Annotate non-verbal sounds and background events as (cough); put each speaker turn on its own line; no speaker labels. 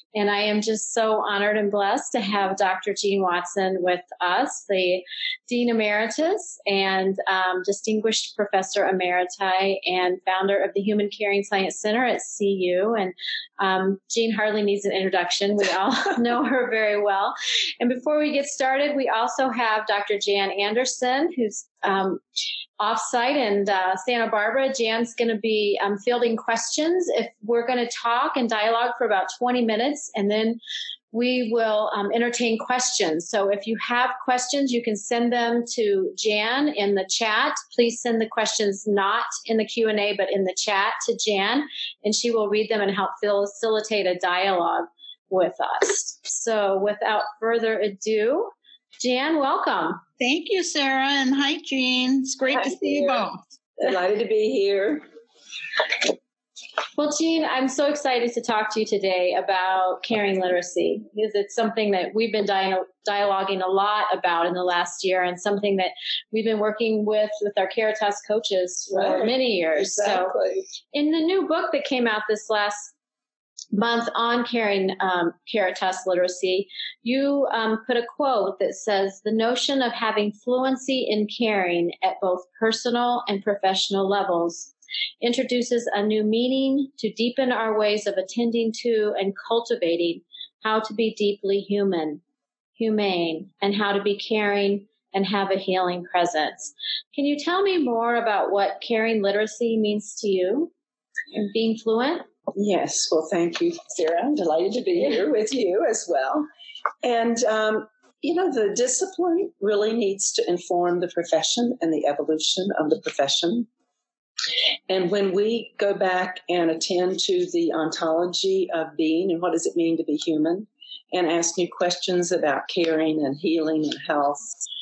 And I am just so honored and blessed to have Dr. Jean Watson with us, the Dean Emeritus and um, Distinguished Professor Emeriti and founder of the Human Caring Science Center at CU. And um, Jean hardly needs an introduction. We all (laughs) (laughs) know her very well. And before we get started, we also have Dr. Jan Anderson, who's um, offsite in uh, Santa Barbara. Jan's going to be um, fielding questions. If we're going to talk and dialogue for about 20 minutes, and then we will um, entertain questions. So if you have questions, you can send them to Jan in the chat. Please send the questions not in the Q&A, but in the chat to Jan, and she will read them and help facilitate a dialogue with us. So without further ado, Jan, welcome.
Thank you, Sara, and hi, Jean. It's great hi, to see you both.
Delighted to be here.
Well, Jean, I'm so excited to talk to you today about caring literacy because it's something that we've been dialoguing a lot about in the last year and something that we've been working with with our Caritas coaches for right. many years.
Exactly.
So, in the new book that came out this last month on caring um, Caritas literacy, you um, put a quote that says the notion of having fluency in caring at both personal and professional levels introduces a new meaning to deepen our ways of attending to and cultivating how to be deeply human, humane, and how to be caring and have a healing presence. Can you tell me more about what caring literacy means to you and being fluent?
Yes, well, thank you, Sara. I'm delighted to be here with you as well. And, um, you know, the discipline really needs to inform the profession and the evolution of the profession. And when we go back and attend to the ontology of being and what does it mean to be human, and ask new questions about caring and healing and health